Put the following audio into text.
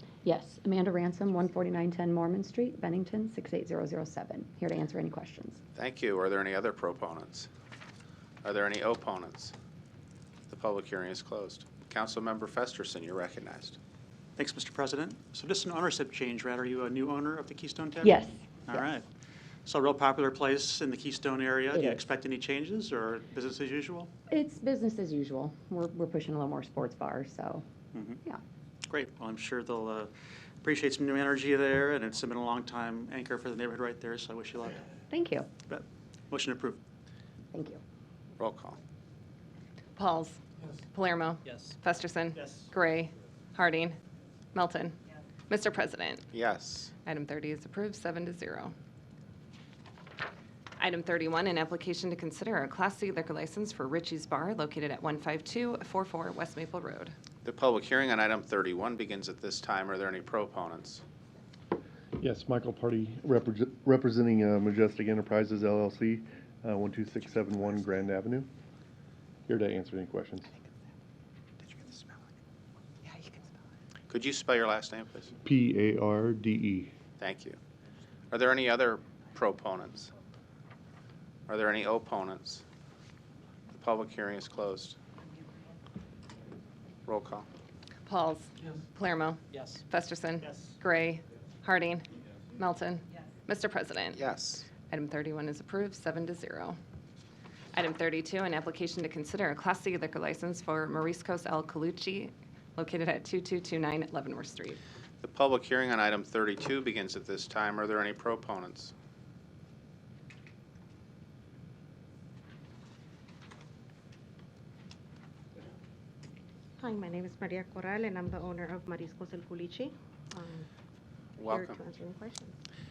Yes, Amanda Ransom, 14910 Mormon Street, Bennington, 68007. Here to answer any questions. Thank you. Are there any other proponents? Are there any opponents? The public hearing is closed. Councilmember Festerson, you're recognized. Thanks, Mr. President. So just an ownership change, right? Are you a new owner of the Keystone Tavern? Yes. All yes. right. So a real popular place in the Keystone area. Do It you is. expect any changes or business as usual? It's business as usual. We're we're pushing a little more sports bar, so, Mhm. yeah. Great. Well, I'm sure they'll uh, appreciate some new energy there, and it's been a long time anchor for the neighborhood right there, so I wish you luck. Thank you. But Motion approved. Thank you. Roll call. Pauls. Palermo. Yes. Festerson. Yes. Gray. Harding. Melton. Mr. President, Yes. item 30 is approved, seven to zero. Item 31, an application to consider a Class C liquor license for Richie's Bar located at 15244 West Maple Road. The public hearing on item 31 begins at this time. Are there any proponents? Yes, Michael Party, repre- representing uh, Majestic Enterprises LLC, uh, 12671 Grand Avenue. Here to answer any questions. Yeah, you can spell it. Could you spell your last name, please? P-A-R-D-E. Thank you. Are there any other proponents? Are there any opponents? The public hearing is closed. Roll call. Pauls. Palermo. Yes. Festerson. Yes. Gray. Harding. Melton. Mr. President. Yes. Item 31 is approved, seven to zero. Item 32, an application to consider a Class C liquor license for Mariscos El Calucci located at 2229 Leavenworth Street. The public hearing on item 32 begins at this time. Are there any proponents? Hi, my name is Maria Corral, and I'm the owner of Mariscos El Culichi. Um, Welcome. Here to answer any questions.